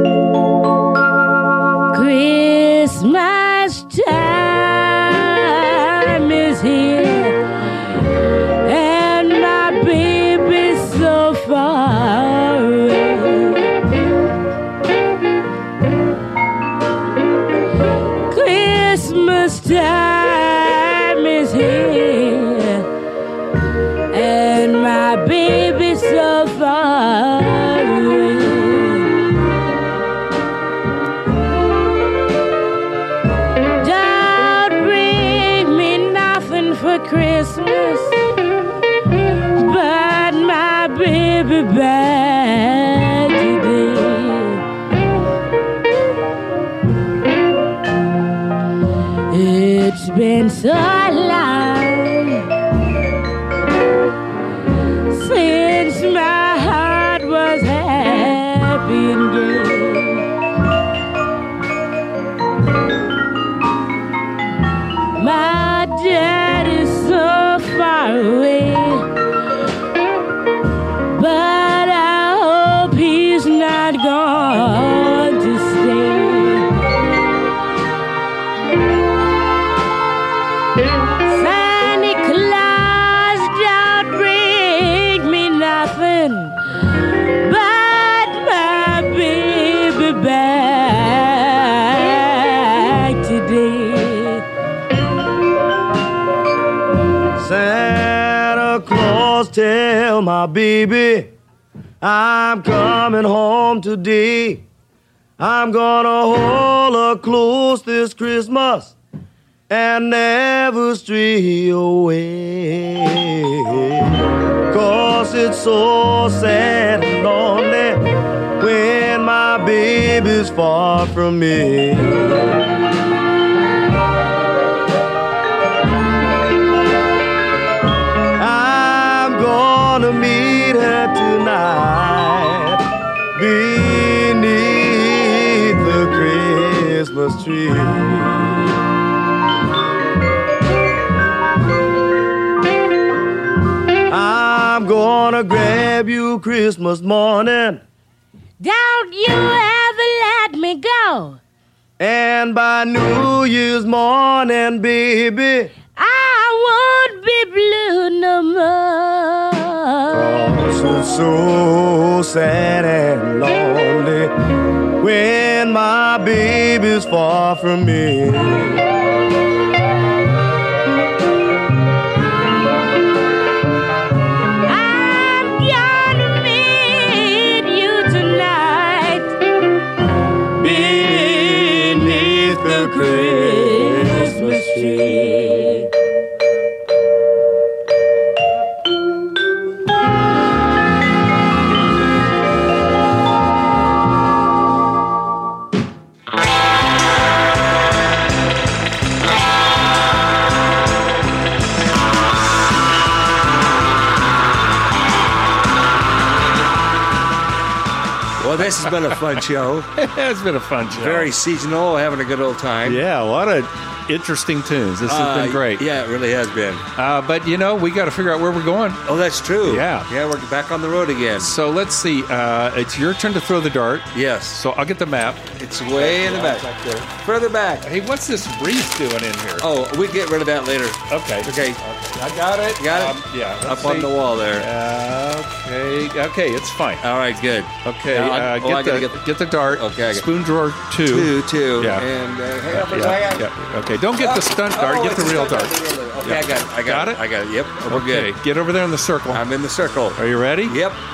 Christmas time is here, and my baby's so far away. Christmas time is here, and my baby's so far away. Don't bring me nothing for Christmas but my baby back today. It's been so long since my heart was happy and gay. My dad is so far away, but I hope he's not gone to stay. Santa Claus don't bring me nothing but my baby back today. Santa Claus, tell my baby I'm coming home today. I'm gonna hold her close this Christmas and never stray away. Cause it's so sad and lonely when my baby's far from me. I'm gonna meet her tonight beneath the Christmas tree. I'm gonna grab you Christmas morning, Don't you ever let me go. and by New Year's morning, baby, I won't be blue no more. Cause it's so sad and lonely when my baby's far from me. I'm gonna meet you tonight. Beneath the Christmas tree. Well, this has been a fun show. it's been a fun show. Very seasonal, having a good old time. Yeah, a lot of interesting tunes. This has been Uh, great. Yeah, it really has been. Uh, but you know, we got to figure out where we're going. Oh, that's true. Yeah. Yeah, we're back on the road again. So let's see. Uh, it's your turn to throw the dart. Yes. So I'll get the map. It's way in the back. Further back. Hey, what's this breeze doing in here? Oh, we get rid of that later. Okay. Okay. I got it. Got Um, it? yeah. Up let's on see. the wall there. Uh, Okay. Okay. It's fine. All right, good. Okay. Now, I- uh, oh, I get, gotta the, get get, the- the, dart. Okay, I got- Spoon drawer two. Two, two. Yeah. And uh, hang on for a yeah, second. yeah. Okay. Don't get the stunt dart. Oh, get the it's a real stunt dart. the real dart. Okay, Yeah. I got it. I got, Got it. it? I got it. Yep. We're okay. good. Get over there in the circle. I'm in the circle. Are you ready? Yep.